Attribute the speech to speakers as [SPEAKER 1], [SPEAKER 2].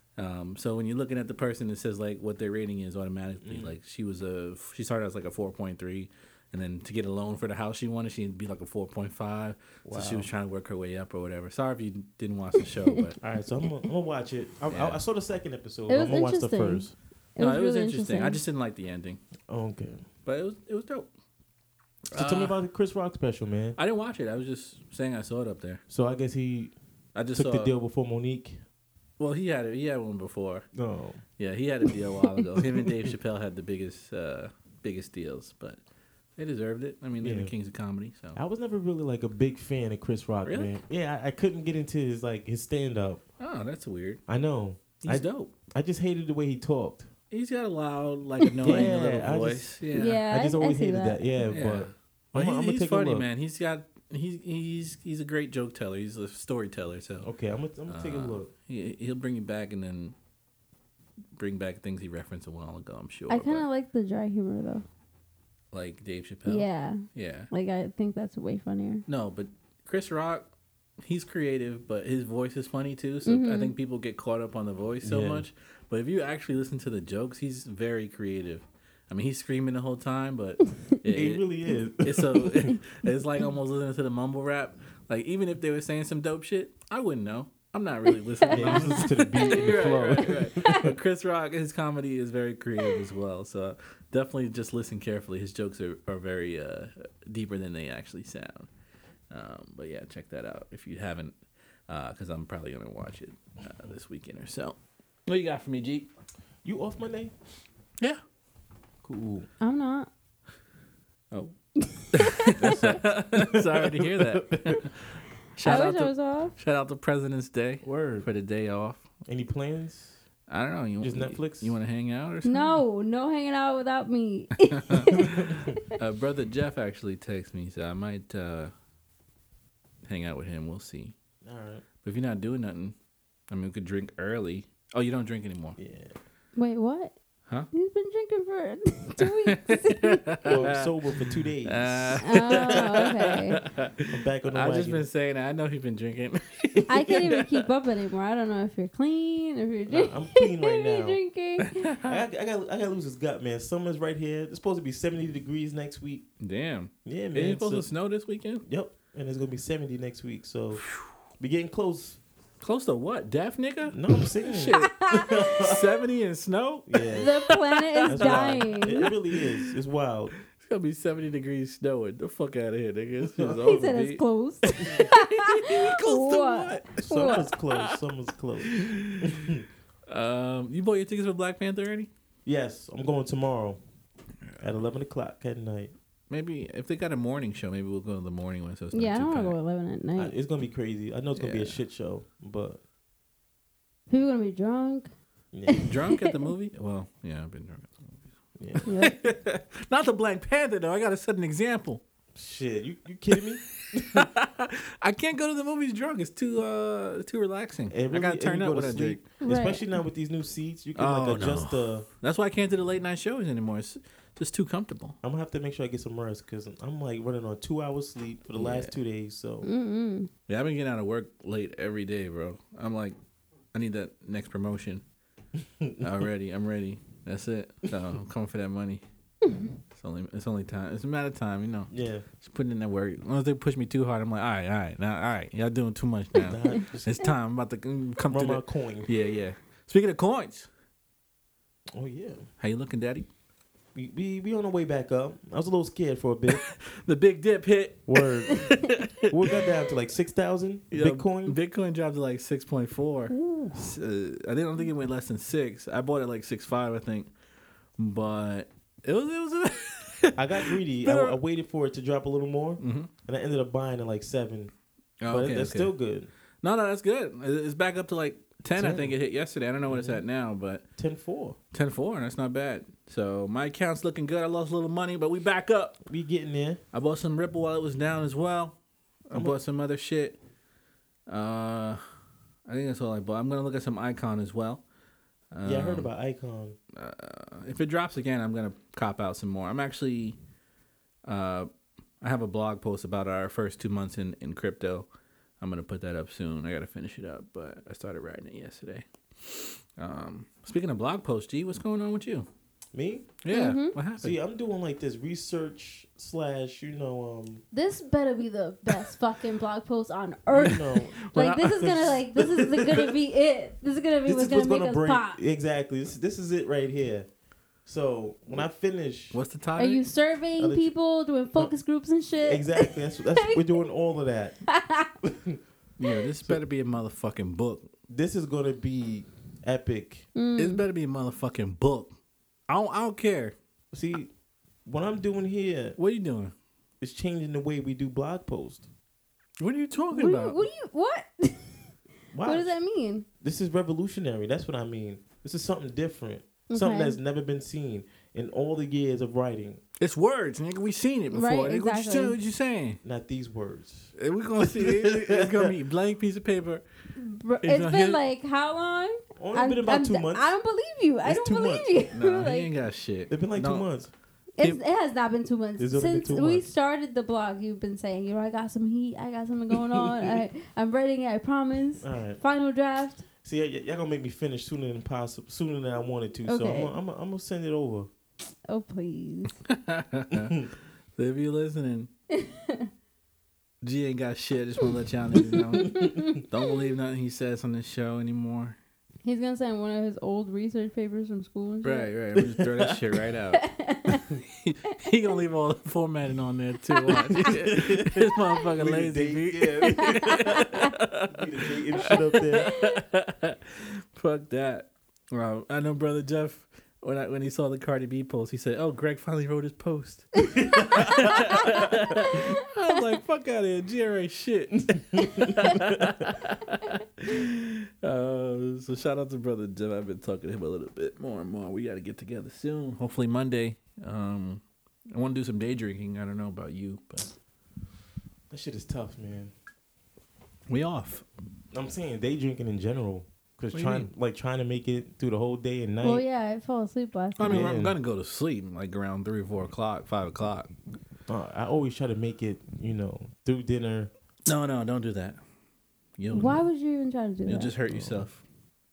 [SPEAKER 1] Um, so when you're looking at the person, it says like what their rating is automatically.
[SPEAKER 2] Mm.
[SPEAKER 1] Like she was a she started as like a four point three. And then to get a loan for the house she wanted, she'd be like a 4.5. So she
[SPEAKER 2] Wow.
[SPEAKER 1] was trying to work her way up or whatever. Sorry if you didn't watch the show, but
[SPEAKER 2] All right, so I'm gonna, I'm gonna watch it. I'm,
[SPEAKER 1] Yeah.
[SPEAKER 2] I, I saw the second episode.
[SPEAKER 3] It
[SPEAKER 2] I'm
[SPEAKER 3] was
[SPEAKER 2] gonna watch the
[SPEAKER 3] interesting.
[SPEAKER 2] first.
[SPEAKER 3] it was, really interesting.
[SPEAKER 1] I just didn't like the ending,
[SPEAKER 2] Okay.
[SPEAKER 1] but it was it was dope. Uh,
[SPEAKER 2] So tell me about the Chris Rock special, man.
[SPEAKER 1] I didn't watch it. I was just saying I saw it up there.
[SPEAKER 2] So I guess he
[SPEAKER 1] I just uh,
[SPEAKER 2] took
[SPEAKER 1] saw
[SPEAKER 2] the deal before Monique.
[SPEAKER 1] Well, he had it. He had one before.
[SPEAKER 2] No.
[SPEAKER 1] Yeah, he had a deal a while ago. Him and Dave Chappelle had the biggest uh, biggest deals, but they deserved it. I mean, they're
[SPEAKER 2] Yeah.
[SPEAKER 1] the kings of comedy, so
[SPEAKER 2] I was never really like a big fan of Chris Rock,
[SPEAKER 1] Really?
[SPEAKER 2] man. Yeah, I, I couldn't get into his like his stand up.
[SPEAKER 1] oh, that's weird.
[SPEAKER 2] I know.
[SPEAKER 1] He's
[SPEAKER 2] I,
[SPEAKER 1] dope.
[SPEAKER 2] I just hated the way he talked.
[SPEAKER 1] He's got a loud, like annoying
[SPEAKER 2] Yeah, I
[SPEAKER 1] little
[SPEAKER 2] just-
[SPEAKER 1] voice. yeah,
[SPEAKER 3] Yeah,
[SPEAKER 2] I just
[SPEAKER 3] I- I
[SPEAKER 2] always
[SPEAKER 3] see
[SPEAKER 2] hated
[SPEAKER 3] that.
[SPEAKER 2] that. Yeah,
[SPEAKER 1] Yeah.
[SPEAKER 2] but
[SPEAKER 1] But
[SPEAKER 2] I'ma-
[SPEAKER 1] he-
[SPEAKER 2] I'ma
[SPEAKER 1] he's
[SPEAKER 2] take a
[SPEAKER 1] funny,
[SPEAKER 2] look.
[SPEAKER 1] man. He's got he's he's he's a great joke teller. He's a storyteller, so
[SPEAKER 2] okay, I'm gonna, I'm gonna take a
[SPEAKER 1] Uh,
[SPEAKER 2] look.
[SPEAKER 1] He, he'll bring you back and then bring back things he referenced a while ago, I'm sure.
[SPEAKER 3] I kind of
[SPEAKER 1] but,
[SPEAKER 3] like the dry humor though.
[SPEAKER 1] like Dave Chappelle.
[SPEAKER 3] Yeah,
[SPEAKER 1] Yeah.
[SPEAKER 3] like I think that's way funnier.
[SPEAKER 1] No, but Chris Rock, he's creative, but his voice is funny too. So
[SPEAKER 3] Mm-hmm.
[SPEAKER 1] I think people get caught up on the voice so
[SPEAKER 2] Yeah.
[SPEAKER 1] much. But if you actually listen to the jokes, he's very creative. I mean, he's screaming the whole time, but it,
[SPEAKER 2] It really is.
[SPEAKER 1] it's so it's like almost listening to the mumble rap. Like even if they were saying some dope shit, I wouldn't know. I'm not really listening.
[SPEAKER 2] Yeah, you listen to the beat and the
[SPEAKER 1] Right,
[SPEAKER 2] flow.
[SPEAKER 1] right, right. But Chris Rock, his comedy is very creative as well. So definitely just listen carefully. His jokes are, are very uh, deeper than they actually sound. Um, but yeah, check that out if you haven't, because I'm probably going to watch it uh, this weekend or so. What you got for me, Jeep?
[SPEAKER 2] You off Monday?
[SPEAKER 1] Yeah.
[SPEAKER 2] Cool.
[SPEAKER 3] I'm not.
[SPEAKER 1] Oh. Sorry to hear that. shout,
[SPEAKER 3] I
[SPEAKER 1] out
[SPEAKER 3] wish I
[SPEAKER 1] to,
[SPEAKER 3] was off.
[SPEAKER 1] shout out to President's Day
[SPEAKER 2] Word.
[SPEAKER 1] for the day off.
[SPEAKER 2] Any plans?
[SPEAKER 1] I don't know. You,
[SPEAKER 2] Just
[SPEAKER 1] you-
[SPEAKER 2] Netflix?
[SPEAKER 1] You want to hang out or something?
[SPEAKER 3] No, no hanging out without me.
[SPEAKER 1] uh, brother Jeff actually texted me, so I might uh, hang out with him. We'll see.
[SPEAKER 2] All right.
[SPEAKER 1] But if you're not doing nothing, I mean, we could drink early. Oh, you don't drink anymore.
[SPEAKER 2] Yeah.
[SPEAKER 3] Wait, what?
[SPEAKER 1] Huh?
[SPEAKER 3] He's been drinking for two weeks.
[SPEAKER 2] Well, I'm sober for two days.
[SPEAKER 1] Uh,
[SPEAKER 3] oh, okay.
[SPEAKER 2] I'm back on the
[SPEAKER 1] I've just
[SPEAKER 2] wagon.
[SPEAKER 1] been saying that. I know he's been drinking.
[SPEAKER 3] I can't even keep up anymore. I don't know if you're clean, if you're
[SPEAKER 2] Nah,
[SPEAKER 3] drinking.
[SPEAKER 2] I'm clean right
[SPEAKER 3] if you're
[SPEAKER 2] now.
[SPEAKER 3] drinking.
[SPEAKER 2] I, I, got I got to lose this gut, man. Summer's right here. It's supposed to be 70 degrees next week.
[SPEAKER 1] Damn.
[SPEAKER 2] Yeah,
[SPEAKER 1] Is it
[SPEAKER 2] man.
[SPEAKER 1] supposed
[SPEAKER 2] so-
[SPEAKER 1] to snow this weekend?
[SPEAKER 2] Yep, and it's gonna be seventy next week. So we getting close.
[SPEAKER 1] Close to what? Deaf nigga?
[SPEAKER 2] No, I'm saying
[SPEAKER 1] Shit. 70 and snow?
[SPEAKER 2] Yeah,
[SPEAKER 3] The planet is
[SPEAKER 2] that's wild.
[SPEAKER 3] dying.
[SPEAKER 2] It, it really is. It's wild.
[SPEAKER 1] It's gonna be 70 degrees snowing. The fuck out of here, nigga. This shit's
[SPEAKER 3] He
[SPEAKER 1] over,
[SPEAKER 3] said
[SPEAKER 1] B.
[SPEAKER 3] it's close.
[SPEAKER 1] Close to
[SPEAKER 3] What?
[SPEAKER 2] Summer's close. Summer's close.
[SPEAKER 1] Um, you bought your tickets for Black Panther already?
[SPEAKER 2] Yes, I'm going tomorrow at eleven o'clock at night.
[SPEAKER 1] Maybe if they got a morning show, maybe we'll go to the morning one. So it's not
[SPEAKER 3] Yeah, I
[SPEAKER 1] too
[SPEAKER 3] don't want to go
[SPEAKER 1] packed.
[SPEAKER 3] 11 at
[SPEAKER 2] I-
[SPEAKER 3] night.
[SPEAKER 2] it's gonna be crazy. I know it's gonna be
[SPEAKER 1] Yeah.
[SPEAKER 2] a shit show, but
[SPEAKER 3] People going to be drunk.
[SPEAKER 2] yeah,
[SPEAKER 1] Drunk at the movie? Well, yeah, I've been drunk.
[SPEAKER 2] yeah.
[SPEAKER 3] Yep.
[SPEAKER 1] Not the Black Panther though. I gotta set an example.
[SPEAKER 2] shit. You you kidding me?
[SPEAKER 1] I can't go to the movies drunk. It's too uh it's too relaxing.
[SPEAKER 2] It
[SPEAKER 1] I gotta
[SPEAKER 2] really- it
[SPEAKER 1] turn
[SPEAKER 2] will
[SPEAKER 1] up
[SPEAKER 2] go
[SPEAKER 1] when
[SPEAKER 2] to
[SPEAKER 1] I drink.
[SPEAKER 2] sleep.
[SPEAKER 3] Right.
[SPEAKER 2] Especially now with these new seats, you can
[SPEAKER 1] Oh,
[SPEAKER 2] like
[SPEAKER 1] no.
[SPEAKER 2] adjust the.
[SPEAKER 1] That's why I can't do the late night shows anymore. It's just too comfortable.
[SPEAKER 2] I'm gonna have to make sure I get some rest because I'm like running on two hours sleep for the last two days. So
[SPEAKER 3] Mm. Mm-mm.
[SPEAKER 1] Yeah, I've been getting out of work late every day, bro. I'm like, I need that next promotion already. I'm ready. That's it. So I'm coming for that money. It's only it's only time. It's a matter of time, you know.
[SPEAKER 2] yeah,
[SPEAKER 1] Just putting in that work. As long as they push me too hard, I'm like, all right, all right, now, all right. Y'all doing too much now.
[SPEAKER 2] Nah, just
[SPEAKER 1] it's time. I'm about to mm, come
[SPEAKER 2] run
[SPEAKER 1] through.
[SPEAKER 2] my
[SPEAKER 1] The-
[SPEAKER 2] coin.
[SPEAKER 1] yeah, yeah. Speaking of coins,
[SPEAKER 2] Oh yeah.
[SPEAKER 1] how you looking, Daddy?
[SPEAKER 2] We, we we on the way back up. I was a little scared for a bit.
[SPEAKER 1] The big dip hit.
[SPEAKER 2] Word. we got down to like six thousand
[SPEAKER 1] Yeah,
[SPEAKER 2] Bitcoin.
[SPEAKER 1] Bitcoin dropped to like six point four. S- Uh, I didn't I don't think it went less than six. I bought it like six five, I think. But it was it was.
[SPEAKER 2] I got greedy. I, I waited for it to drop a little more,
[SPEAKER 1] Mm-hmm.
[SPEAKER 2] and I ended up buying at like seven.
[SPEAKER 1] Oh,
[SPEAKER 2] But that's still good.
[SPEAKER 1] no, no, that's good. It- It's back up to like ten. I
[SPEAKER 2] 10.
[SPEAKER 1] think it hit yesterday. I don't know what it's
[SPEAKER 2] Mm-hmm.
[SPEAKER 1] at now, but
[SPEAKER 2] Ten four.
[SPEAKER 1] 10-4, and that's not bad. So my account's looking good. I lost a little money, but we back up.
[SPEAKER 2] We getting there.
[SPEAKER 1] I bought some Ripple while it was down as well. I bought some other shit. Uh, I think that's all I bought. I'm gonna look at some Icon as well.
[SPEAKER 2] yeah, I heard
[SPEAKER 1] Um,
[SPEAKER 2] about Icon.
[SPEAKER 1] if it drops again, I'm gonna cop out some more. I'm actually, uh, I have a blog post about our first two months in in crypto. I'm gonna put that up soon. I gotta finish it up, but I started writing it yesterday. Um, speaking of blog posts, G, what's going on with you?
[SPEAKER 2] Me?
[SPEAKER 1] Yeah,
[SPEAKER 3] Mm-hmm.
[SPEAKER 1] what happened?
[SPEAKER 2] See, I'm doing like this research slash. You know, um,
[SPEAKER 3] This better be the best fucking blog post on earth.
[SPEAKER 2] you know,
[SPEAKER 3] Like this is gonna like this is the, gonna be it. This is gonna be
[SPEAKER 2] this
[SPEAKER 3] what's
[SPEAKER 2] is
[SPEAKER 3] gonna
[SPEAKER 2] what's
[SPEAKER 3] make
[SPEAKER 2] gonna
[SPEAKER 3] us
[SPEAKER 2] break.
[SPEAKER 3] pop.
[SPEAKER 2] Exactly. This this is it right here. So when I finish,
[SPEAKER 1] what's the
[SPEAKER 3] Are
[SPEAKER 1] topic?
[SPEAKER 3] you
[SPEAKER 2] Are
[SPEAKER 3] surveying
[SPEAKER 2] they-
[SPEAKER 3] people, doing focus groups and shit?
[SPEAKER 2] exactly that's that's we're doing all of that.
[SPEAKER 1] yeah, this better be a motherfucking book.
[SPEAKER 2] This is gonna be epic.
[SPEAKER 3] Mm.
[SPEAKER 1] This better be a motherfucking book. I don't, I don't care.
[SPEAKER 2] See, what I'm doing here
[SPEAKER 1] What are you doing?
[SPEAKER 2] is changing the way we do blog posts.
[SPEAKER 1] What are you talking
[SPEAKER 3] What do you,
[SPEAKER 1] about?
[SPEAKER 3] what do you what?
[SPEAKER 2] Wow.
[SPEAKER 3] what does that mean?
[SPEAKER 2] This is revolutionary. That's what I mean. This is something different. Something
[SPEAKER 3] Okay.
[SPEAKER 2] that's never been seen in all the years of writing.
[SPEAKER 1] it's words, nigga. We seen it before.
[SPEAKER 3] Right,
[SPEAKER 1] nigga, what,
[SPEAKER 3] exactly.
[SPEAKER 1] you, what you saying?
[SPEAKER 2] Not these words.
[SPEAKER 1] And We're gonna see. it- It's gonna be blank piece of paper.
[SPEAKER 3] Bro,
[SPEAKER 1] It's
[SPEAKER 3] it's
[SPEAKER 1] not
[SPEAKER 3] been
[SPEAKER 1] his-
[SPEAKER 3] like how long?
[SPEAKER 2] Only been about
[SPEAKER 3] I'm-
[SPEAKER 2] two months.
[SPEAKER 3] I don't believe you. I
[SPEAKER 2] It's
[SPEAKER 3] don't
[SPEAKER 2] two
[SPEAKER 3] believe
[SPEAKER 2] months.
[SPEAKER 3] you.
[SPEAKER 1] No, he ain't
[SPEAKER 3] like,
[SPEAKER 1] got shit.
[SPEAKER 2] It's been like
[SPEAKER 1] No.
[SPEAKER 2] two months.
[SPEAKER 3] it's, it has not been two months
[SPEAKER 2] It's only been
[SPEAKER 3] since
[SPEAKER 2] two
[SPEAKER 3] we
[SPEAKER 2] months.
[SPEAKER 3] started the blog. You've been saying, you know, I got some heat. I got something going on. I, I'm writing it. I promise.
[SPEAKER 2] All right.
[SPEAKER 3] Final draft.
[SPEAKER 2] See, y- y- y'all gonna make me finish sooner than possible, sooner than I wanted to. So I'm
[SPEAKER 3] Okay.
[SPEAKER 2] gonna, I'm, gonna, I'm gonna send it over.
[SPEAKER 3] Oh please.
[SPEAKER 1] So if you listening, G ain't got shit. Just wanna let y'all niggas know. Don't believe nothing he says on this show anymore.
[SPEAKER 3] He's gonna send one of his old research papers from school and shit.
[SPEAKER 1] Right, right. We just throw that shit right out. he gonna leave all the formatting on there too. Watch. this motherfucker
[SPEAKER 2] Leave the
[SPEAKER 1] lazy. B.
[SPEAKER 2] date, yeah. Leave the date and shit up there.
[SPEAKER 1] Fuck that. Well, I know, brother Jeff. When I, when he saw the Cardi B post, he said, "Oh, Greg finally wrote his post." I was like, "Fuck out of here, GRA shit." uh, so shout out to brother Jeff. I've been talking to him a little bit more and more. We got to get together soon. Hopefully Monday. Um, I want to do some day drinking. I don't know about you, but
[SPEAKER 2] That shit is tough, man.
[SPEAKER 1] we off.
[SPEAKER 2] I'm saying day drinking in general. Because
[SPEAKER 1] What do you
[SPEAKER 2] trying
[SPEAKER 1] mean?
[SPEAKER 2] like trying to make it through the whole day and night.
[SPEAKER 3] Well, yeah, I fell asleep last
[SPEAKER 1] I
[SPEAKER 3] night.
[SPEAKER 1] mean,
[SPEAKER 2] Yeah.
[SPEAKER 1] I'm gonna go to sleep like around three, four o'clock, five o'clock.
[SPEAKER 2] Uh, I always try to make it, you know, through dinner.
[SPEAKER 1] No, no, don't do that. You'll,
[SPEAKER 3] Why would you even try to do
[SPEAKER 1] you'll
[SPEAKER 3] that?
[SPEAKER 1] just hurt yourself.